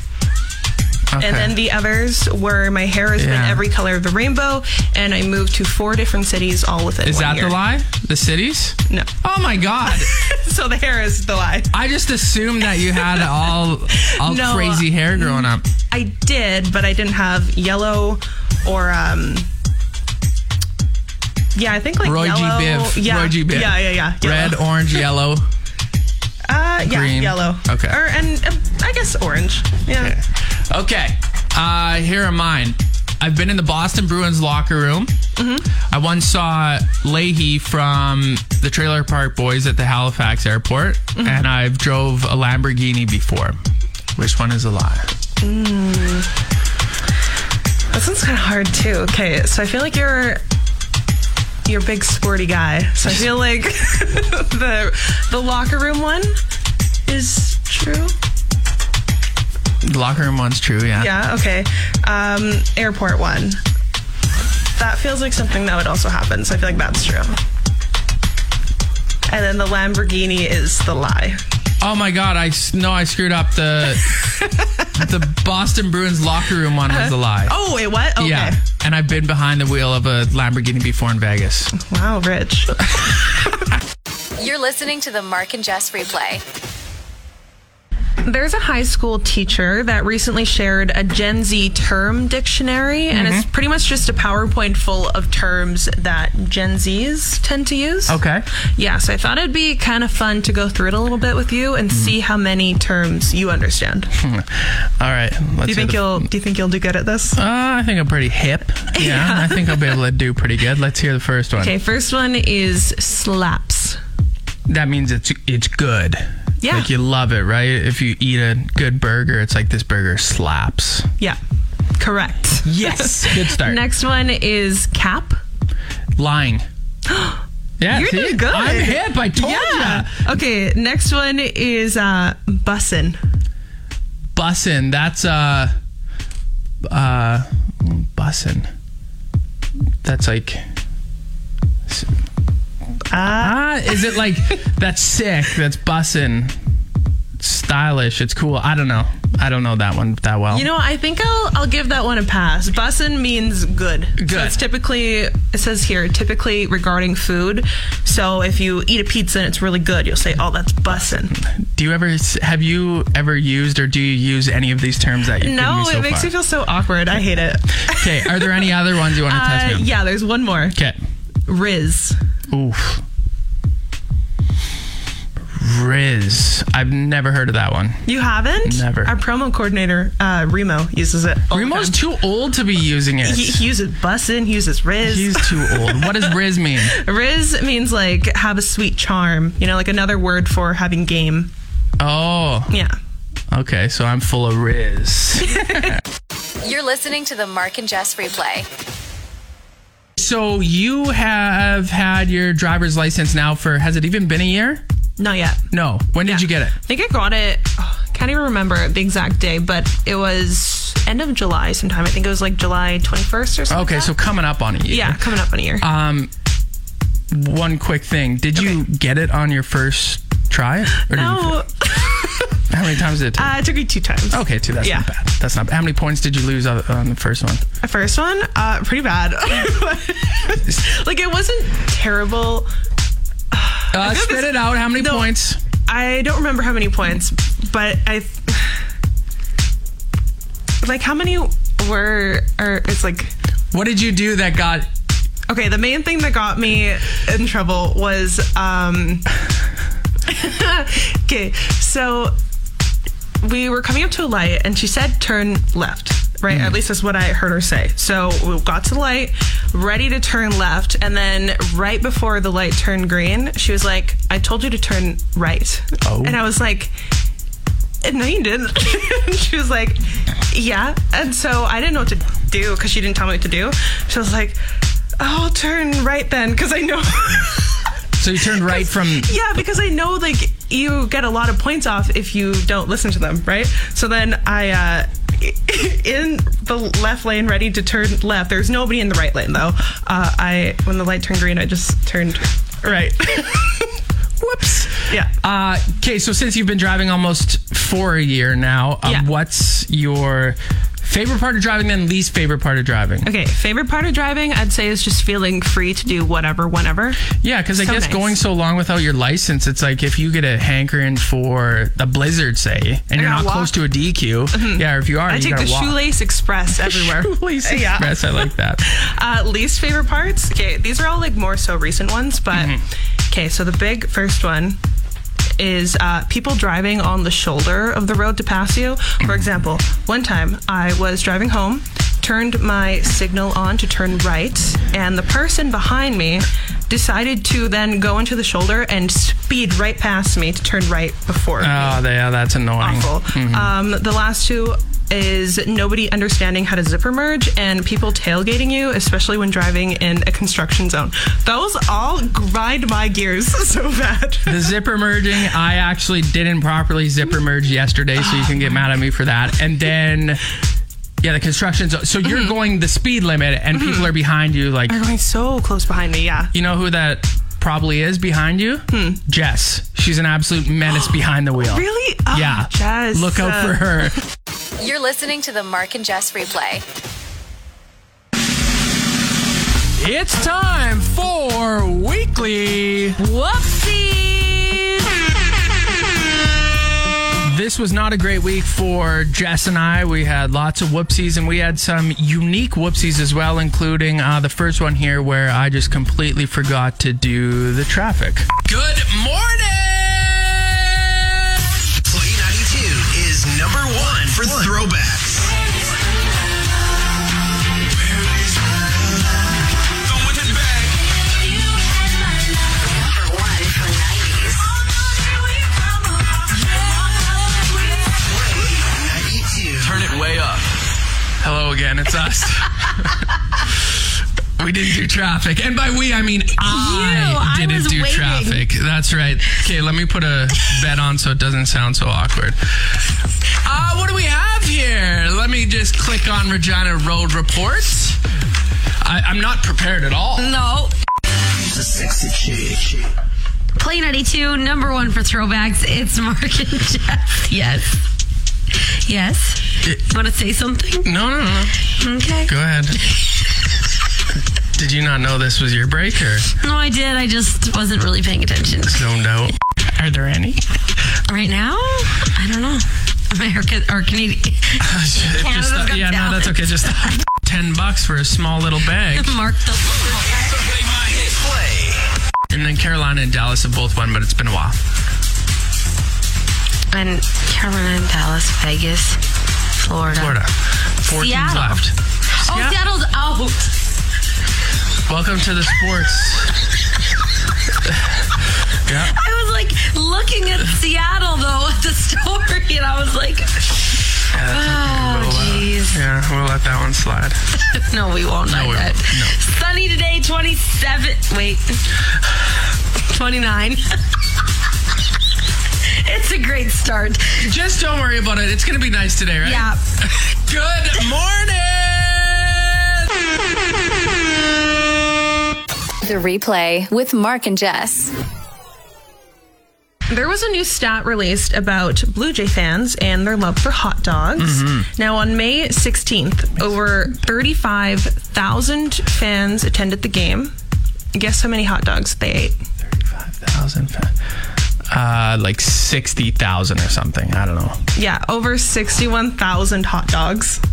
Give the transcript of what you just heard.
Okay. And then the others were my hair has Yeah. been every color of the rainbow, and I moved to four different cities all within is one that year. the lie? The cities? No. Oh my god! So the hair is the lie. I just assumed that you had all all No, crazy hair growing up. I did, but I didn't have yellow or um. Yeah, I think like Roy G. yellow. Biv. Yeah, Roy G. Biv. yeah, yeah, yeah. Yellow. Red, orange, yellow. uh, yeah, green. yellow. Okay. Or and uh, I guess orange. Yeah. Okay. Uh, here are mine. I've been in the Boston Bruins locker room. Mm-hmm. I once saw Leahy from the Trailer Park Boys at the Halifax airport, Mm-hmm. and I've drove a Lamborghini before. Which one is a lie? That sounds kind of hard too. Okay, so I feel like you're you're a big sporty guy. So I feel like the the locker room one is true. The locker room one's true, yeah. Yeah. Okay. Um, airport one. That feels like something that would also happen. So I feel like that's true. And then the Lamborghini is the lie. Oh my god! I s- no, I screwed up the the Boston Bruins locker room one was a lie. Oh wait, what? Okay. yeah. And I've been behind the wheel of a Lamborghini before in Vegas. Wow, Rich. You're listening to the Mark and Jess replay. There's a high school teacher that recently shared a Gen Z term dictionary, and it's Mm-hmm. pretty much just a PowerPoint full of terms that Gen Zs tend to use. Okay. Yeah, so I thought it'd be kind of fun to go through it a little bit with you and Mm-hmm. see how many terms you understand. Do Mm. All right. Let's you think hear the- you'll do you think you'll do good at this? Uh, I think I'm pretty hip. Yeah, I think I'll be able to do pretty good. Let's hear the first one. Okay, first one is slaps. That means it's it's good. Yeah. Like you love it, right? If you eat a good burger, it's like this burger slaps. Yeah. Correct. Yes. good start. Next one is cap. Lying. yeah. You're see? doing good. I'm hip. I told ya. Okay, next one is uh bussin. Bussin. That's uh, uh, bussin. That's like. Ah, is it like that's sick? That's bussin. Stylish. It's cool. I don't know. I don't know that one that well. You know, I think I'll I'll give that one a pass. Bussin means good. Good. So it's typically it says here typically regarding food. So if you eat a pizza and it's really good, you'll say, "Oh, that's bussin." Do you ever have you ever used or do you use any of these terms that you've given No, me so it makes far? me feel so awkward. I hate it. okay. Are there any other ones you want to Uh, test me? yeah, there's one more. Okay. Riz. Oof. Riz. I've never heard of that one. You haven't? Never. Our promo coordinator, uh, Remo, uses it. all the Remo's time. too old to be using it. He, he uses bussin. He uses Riz. He's too old. What does Riz mean? Riz means like have a sweet charm, you know, like another word for having game. Oh, Yeah. okay. So I'm full of Riz. You're listening to the Mark and Jess replay. So you have had your driver's license now for, has it even been a year? Not yet. No. When did you get it? I think I got it. oh, I can't even remember the exact day, but it was end of July sometime. I think it was like July 21st or something. Okay, like so that. coming up on a year. yeah, coming up on a year. Um, one quick thing. Did you get it on your first try? Or Did no, you, how many times did it take? uh, it took me two times. okay, two. That's yeah. not bad. That's not bad. How many points did you lose on, on the first one? The first one, uh, pretty bad. like it wasn't terrible. Uh, feel spit this- it out. How many No. points? I don't remember how many points, but I like how many were or it's like What did you do that got okay, the main thing that got me in trouble was um okay, so we were coming up to a light and she said turn left. Right, at least that's what I heard her say. So we got to the light, ready to turn left, and then right before the light turned green, she was like, I told you to turn right. Oh. And I was like, "Eh, no, you didn't. And she was like, yeah. And so I didn't know what to do because she didn't tell me what to do. She was like, I'll turn right then because I know. So you turned right from. yeah, because I know like you get a lot of points off if you don't listen to them, right? So then I, uh, in the left lane, ready to turn left. There's nobody in the right lane though. Uh, I when the light turned green, I just turned right. Whoops. yeah. Uh, okay, so since you've been driving almost for a year now, um, Yeah. what's your favorite part of driving then least favorite part of driving? Okay, favorite part of driving, I'd say, is just feeling free to do whatever, whenever. Yeah, because I So guess nice. going so long without your license, it's like if you get a hankering for the blizzard, say, and you're gotta not walk. Mm-hmm. close to a DQ. Yeah, or if you are, I you take gotta the walk. shoelace express everywhere. Shoelace Yeah. Express, I like that. Uh, least favorite parts. Okay, these are all like more so recent ones, but okay. So the big first one is uh, people driving on the shoulder of the road to pass you. For example, one time I was driving home, turned my signal on to turn right, and the person behind me decided to then go into the shoulder and speed right past me to turn right before me Oh, yeah, that's annoying. awful. Mm-hmm. Um, the last two is nobody understanding how to zipper merge and people tailgating you, especially when driving in a construction zone. Those all grind my gears so bad. The zipper merging, I actually didn't properly zipper merge yesterday, so you can get mad at me for that. And then, yeah, the construction zone. So Mm-hmm. you're going the speed limit, and people are behind you. Like, They're going so close behind me. Yeah. you know who that probably is behind you? Jess. She's an absolute menace behind the wheel. Hmm. Really? Oh, Yeah. Jess. Look out for her. Uh, You're listening to the Mark and Jess replay. It's time for weekly. Whoopsie! this was not a great week for Jess and I. We had lots of whoopsies, and we had some unique whoopsies as well, including uh, the first one here where I just completely forgot to do the traffic. Good morning! Play 92 is number one for throwbacks. Number one for 90s. 92. Turn it way up. Hello again, it's us. we didn't do traffic. And by we, I mean I I didn't was do waiting. traffic. That's right. Okay, let me put a bet on so it doesn't sound so awkward. Uh, what do we have here? Let me just click on Regina Road Reports. I, I'm not prepared at all. No. She's a sexy chick. Play 92, number one for throwbacks. It's Mark and Jess. Yes. Yes. Want to say something? No, no, no. Okay. Go ahead. Did you not know this was your break or No, I did. I just wasn't really paying attention. zoned out? Are there any? Right now, I don't know. America or Canadian. Just- Canada's got yeah, no, talent. that's okay. Just ten bucks for a small little bag, Mark the. and then Carolina and Dallas have both won, but it's been a while. And Carolina, Dallas, Vegas, Florida. Florida, four teams Seattle. left. Oh, Yeah. Seattle's out. Welcome to the sports. yeah, I was like looking at Seattle though at the story, and I was like, oh jeez, uh, yeah, we'll let that one slide. no, we won't like we that. won't. No. Sunny today, twenty seven. Wait, twenty nine. it's a great start. Just don't worry about it. It's gonna be nice today, right? Yeah. Good morning. The replay with Mark and Jess. There was a new stat released about Blue Jay fans and their love for hot dogs. Now, on May 16th, over 35,000 fans attended the game. Guess how many hot dogs they ate? Thirty-five thousand. Uh, like sixty thousand or something. I don't know. Yeah, over 61,000 hot dogs.